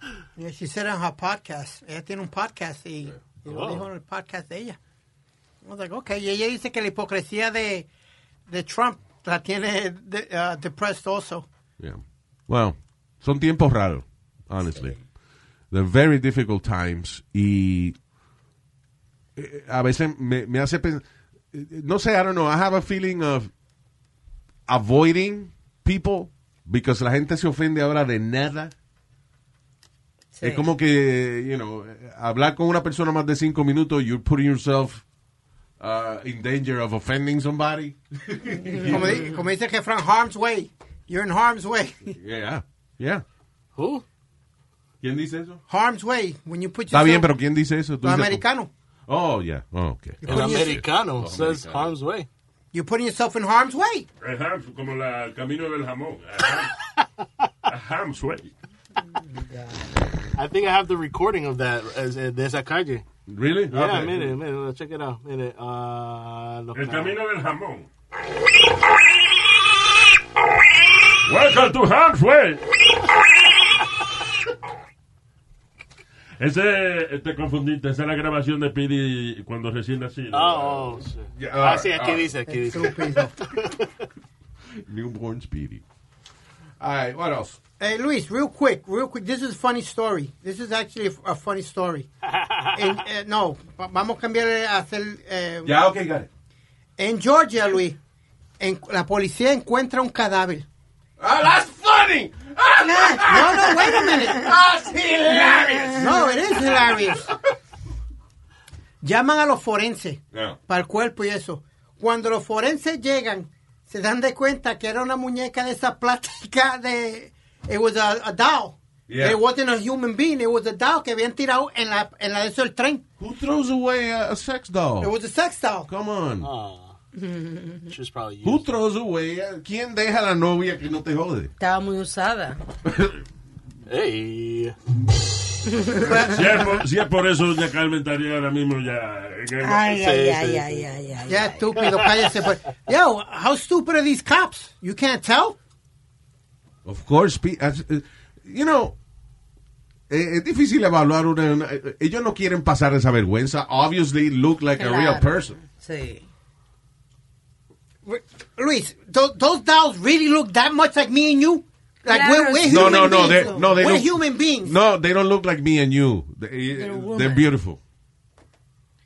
Yeah, she said on her eh, podcast. Ella tiene un podcast y, y lo Oh. dijo en el podcast de ella. I was like, okay. Y ella dice que la hipocresía de, de Trump la tiene de- uh, depressed also. Yeah. Well, son tiempos raros, honestly. They're very difficult times. Y eh, a veces me, me hace pensar, no sé, I don't know, I have a feeling of avoiding people because la gente se ofende ahora de nada. Es como que, you know, hablar con una persona más de cinco minutos, you're putting yourself uh, in danger of offending somebody. Como, di- como dice que Frank Harm's Way. You're in Harm's Way. Yeah, yeah. Who? ¿Quién dice eso? Harm's Way. When you put Está yourself- bien, pero ¿quién dice eso? Tú Los dices- americanos. Oh, yeah. Oh, okay. El Oh, americano says harm's way. You're putting yourself in harm's way. El ham, como la, el camino del jamón. A ham sway. I think I have the recording of that as uh, de esa calle. Really? Yeah, Okay. mire, mire, check it out. Mire, uh, los El ca- camino del jamón. Welcome to Ham's Way. Ese, eh, te confundiste, esa es la grabación de Pidi cuando recién nacido. Oh, oh, shit. ah, ah, sí, aquí ah. dice, aquí dice. Newborn Speedy. All right, what else? Hey, Luis, real quick, real quick. This is a funny story. This is actually a- a funny story. En- eh, no, va- vamos a cambiar eh, a hacer. eh, Ya, ok, got it. En Georgia, Luis, en- la policía encuentra un cadáver. Ah, that's funny! Ah, no, no, wait a minute. That's hilarious. No, it is hilarious. Llaman a los forenses Yeah. para el cuerpo y eso. Cuando los forenses llegan, se dan de cuenta que era una muñeca de esa plástica de... It was a, a doll. Yeah. It wasn't a human being. It was a doll que habían tirado en la, en la de eso del tren. Who throws away a, a sex doll? It was a sex doll. Oh. Come on. She was probably Who throws away? a- ¿Quién deja a la novia que no te jode? Estaba muy usada. Hey. Si es, por, si es por eso, doña Carmen estaría ahora mismo ya. Ay, ay, ay, ay, Ya, estúpido, cállese. pues. Yo, how stupid are these cops? You can't tell? Of course, pe- as- eh, you know, eh, es difícil evaluar una, una- eh, Ellos no quieren pasar esa vergüenza. Obviously, look like a real Claro. person. Sí. Luis, tho- those dolls really look that much like me and you? Like we're, we're no, human no, no, beings. they, no, they we're don't, human beings. No, they don't look like me and you. They, eh, They're a they're, woman. beautiful.